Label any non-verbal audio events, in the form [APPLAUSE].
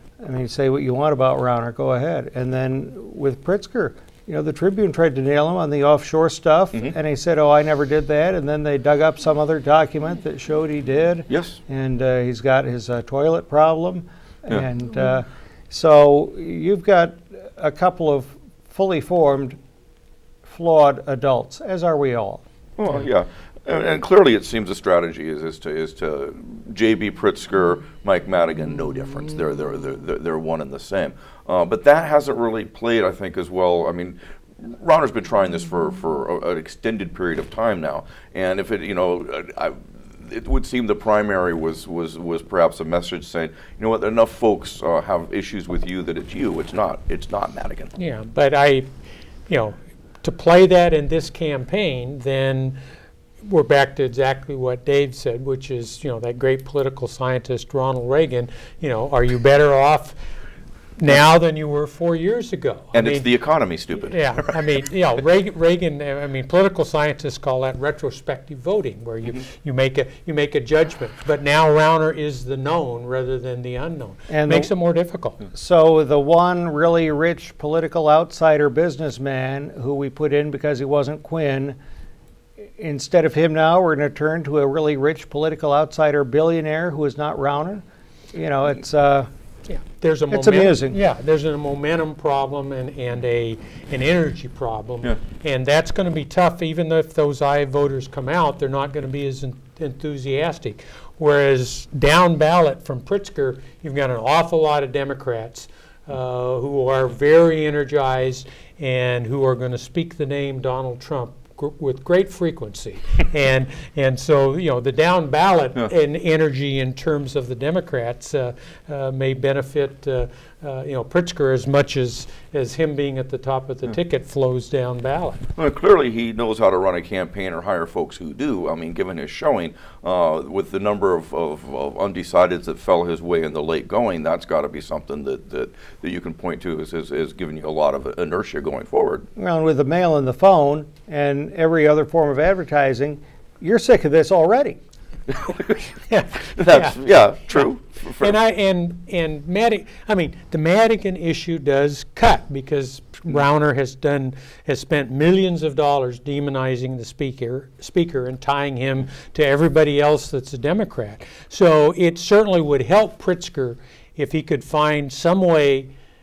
I mean, say what you want about Rauner, go ahead. And then with Pritzker, you know, the Tribune tried to nail him on the offshore stuff, mm-hmm. and he said, "Oh, I never did that." And then they dug up some other document that showed he did. Yes. And uh, he's got his uh, toilet problem, yeah. and uh, so you've got a couple of fully formed, flawed adults, as are we all. Well, yeah. And, and, clearly, it seems the strategy is, is to is to J.B. Pritzker, Mike Madigan, no difference. They're they're they're, they're one and the same. Uh, but that hasn't really played, I think, as well. I mean, Rauner's been trying this for for a, an extended period of time now, and if it, you know, I, it would seem the primary was, was, was perhaps a message saying, you know what, enough folks uh, have issues with you that it's you. It's not. It's not Madigan. Yeah, but I, you know, to play that in this campaign, then we're back to exactly what Dave said, which is, you know, that great political scientist Ronald Reagan. You know, are you better off? Now than you were four years ago. And I it's mean, the economy, stupid. Yeah, [LAUGHS] I mean, you know, Reagan, Reagan, I mean, political scientists call that retrospective voting, where you, mm-hmm. you make a you make a judgment. But now Rauner is the known rather than the unknown. And makes the, it more difficult. So the one really rich political outsider businessman who we put in because he wasn't Quinn. Instead of him now, we're going to turn to a really rich political outsider billionaire who is not Rauner. You know, it's. Uh, yeah, there's a it's momentum, amusing. Yeah, there's a momentum problem and, and a an energy problem, yeah. and that's going to be tough. Even if those I voters come out, they're not going to be as en- enthusiastic. Whereas down ballot from Pritzker, you've got an awful lot of Democrats uh, who are very energized and who are going to speak the name Donald Trump with great frequency. [LAUGHS] and and so you know the down ballot yeah. and energy in terms of the Democrats uh, uh, may benefit uh, you know Pritzker as much as as him being at the top of the yeah. ticket flows down ballot. Well, clearly he knows how to run a campaign or hire folks who do. I mean, given his showing uh, with the number of, of, of, undecideds that fell his way in the late going, that's got to be something that, that, that you can point to as, as, as giving you a lot of inertia going forward. Well, with the mail and the phone and every other form of advertising, you're sick of this already. [LAUGHS] Yeah. That's, Yeah. yeah, true. F- And I and and Madigan, I mean, the Madigan issue does cut because Rauner has done has spent millions of dollars demonizing the speaker speaker and tying him to everybody else that's a Democrat. So it certainly would help Pritzker if he could find some way